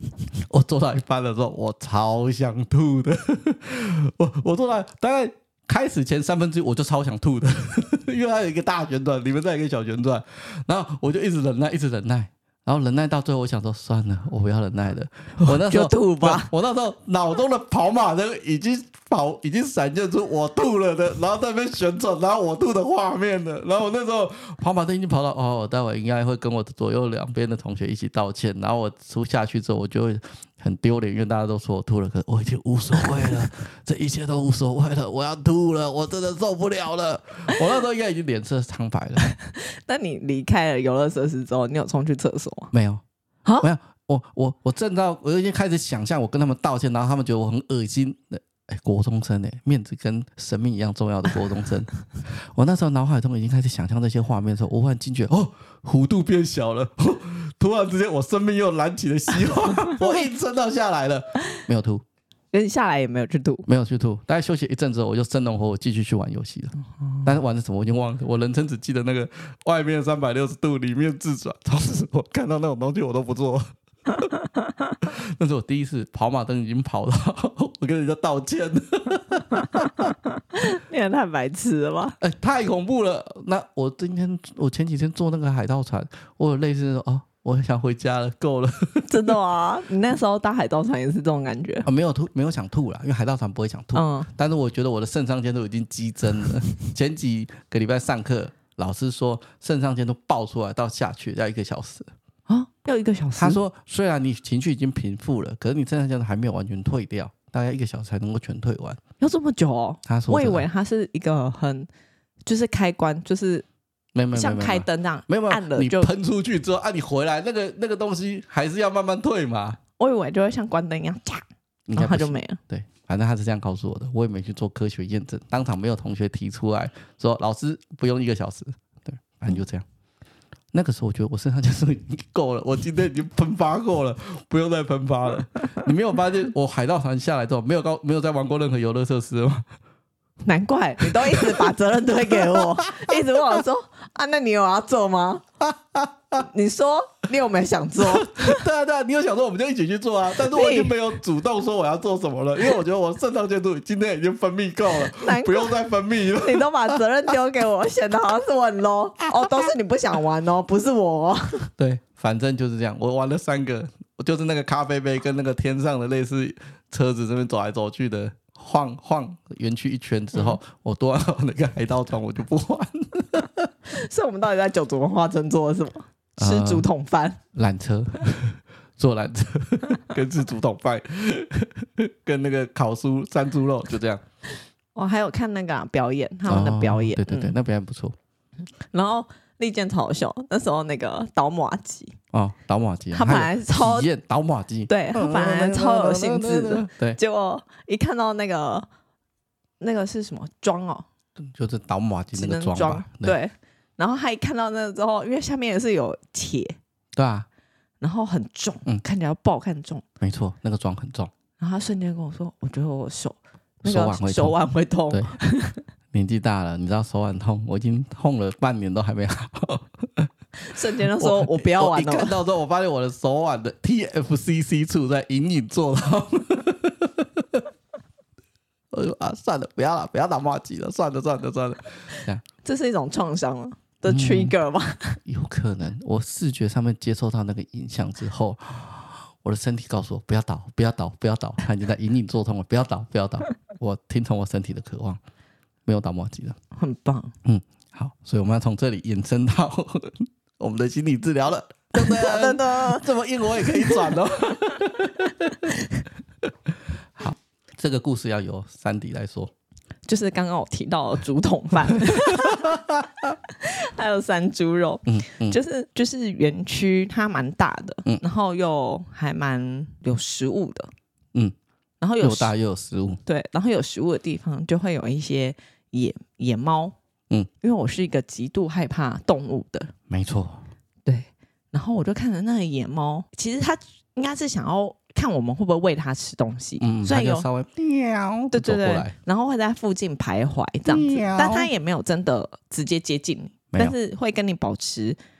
我做到一半的时候，我超想吐的。我我做到大概开始前三分之一，我就超想吐的，因为它有一个大旋转，里面再有一个小旋转，然后我就一直忍耐，一直忍耐。然后忍耐到最后，我想说算了，我不要忍耐了。我那时候就吐吧。我那时候脑中的跑马灯已经跑，已经闪现出我吐了的，然后在那边旋转，然后我吐的画面了。然后我那时候跑马灯已经跑到哦，我待会应该会跟我左右两边的同学一起道歉。然后我出下去之后，我就会。很丢脸，因为大家都说我吐了，可是我已经无所谓了，这一切都无所谓了。我要吐了，我真的受不了了。我那时候应该已经脸色苍白了。那你离开了游乐设施之后，你有冲去厕所吗？没有，啊，没有。我我我正到，我已经开始想象我跟他们道歉，然后他们觉得我很恶心。哎，国中生哎，面子跟生命一样重要的国中生。我那时候脑海中已经开始想象这些画面的时候，我忽然惊觉哦，弧度变小了。突然之间，我生命又燃起了希望。我硬撑到下来了，没有吐，跟下来也没有去吐，没有去吐。大概休息一阵子，我就生龙活虎继续去玩游戏了。但是玩的什么我已经忘了，我人生只记得那个外面三百六十度，里面自转。从此我看到那种东西我都不做。那是我第一次跑马灯已经跑到，我跟人家道歉了。你也太白痴了吧！哎、欸，太恐怖了。那我今天，我前几天坐那个海盗船，我有类似说，哦，我想回家了，够了。真的啊？你那时候搭海盗船也是这种感觉啊？没有吐，没有想吐啦，因为海盗船不会想吐。嗯。但是我觉得我的肾上腺都已经激增了。前几个礼拜上课，老师说肾上腺都爆出来，到下去要一个小时。啊，要一个小时。他说，虽然你情绪已经平复了，可是你肾上腺还没有完全退掉，大概一个小时才能够全退完。要这么久哦？他说，我以为他是一个很，就是开关，就是没有像开灯那样，没有没有按了就你喷出去之后，啊，你回来那个那个东西还是要慢慢退嘛。我以为就会像关灯一样，啪，然后它就没了。对，反正他是这样告诉我的，我也没去做科学验证，当场没有同学提出来说老师不用一个小时，对，反正就这样。那个时候我觉得我身上就是已经够了，我今天已经喷发过了，不用再喷发了。你没有发现我海盗船下来之后没有高没有再玩过任何游乐设施吗？难怪你都一直把责任推给我，一直问我说啊，那你有要做吗？你说你有没有想做？对啊对啊，你有想做我们就一起去做啊。但是我已经没有主动说我要做什么了，因为我觉得我肾上腺素今天已经分泌够了，不用再分泌了。你都把责任丢给我，显得好像是我很 low 哦，都是 你不想玩哦，不是我哦。对，反正就是这样。我玩了三个，就是那个咖啡杯跟那个天上的类似车子这边走来走去的。晃晃园区一圈之后，嗯、我多了那个海盗船，我就不玩了。所以，我们到底在九族文化村做了什么？吃竹筒饭、缆、呃、车、坐缆车，跟吃竹筒饭，跟那个烤酥山猪肉，就这样。我还有看那个、啊、表演，他们的表演，哦、对对对，嗯、那表演不错。然后。利剑超好笑，那时候那个倒马机。哦，倒马机，他本来是超 体验倒马机，对他本来超有兴致的，对，结果一看到那个那个是什么桩哦，就是倒马机那个桩，对，然后他一看到那个之后，因为下面也是有铁，对啊，然后很重，嗯，看起来不好看重，没错，那个桩很重，然后他瞬间跟我说，我觉得我手手手腕会痛。年纪大了，你知道手腕痛，我已经痛了半年都还没好。瞬间就说我不要玩了。看到之后，我发现我的手腕的 TFCC 处在隐隐作痛。我说啊，算了，不要了，不要打麻吉了，算了，算了，算了。这样，这是一种创伤的 trigger 吗？嗯，有可能，我视觉上面接受到那个影响之后，我的身体告诉我不要倒，不要倒，不要倒，它已经在隐隐作痛了，不要倒，不要倒。我听从我身体的渴望。没有打磨机的，很棒。嗯，好，所以我们要从这里延伸到 我们的心理治疗了。真的，真的，这么硬我也可以转哦。好，这个故事要由珊迪来说。就是刚刚我提到的竹筒饭，还有山猪肉。嗯嗯，就是就是园区它蛮大的，嗯，然后又还蛮有食物的，嗯，然后有又大又有食物，对，然后有食物的地方就会有一些。野野猫，嗯，因为我是一个极度害怕动物的，没错，对。然后我就看着那个野猫，其实它应该是想要看我们会不会喂它吃东西，嗯，所以有稍微喵，对对对，然后会在附近徘徊这样子，但它也没有真的直接接近你，但是会跟你保持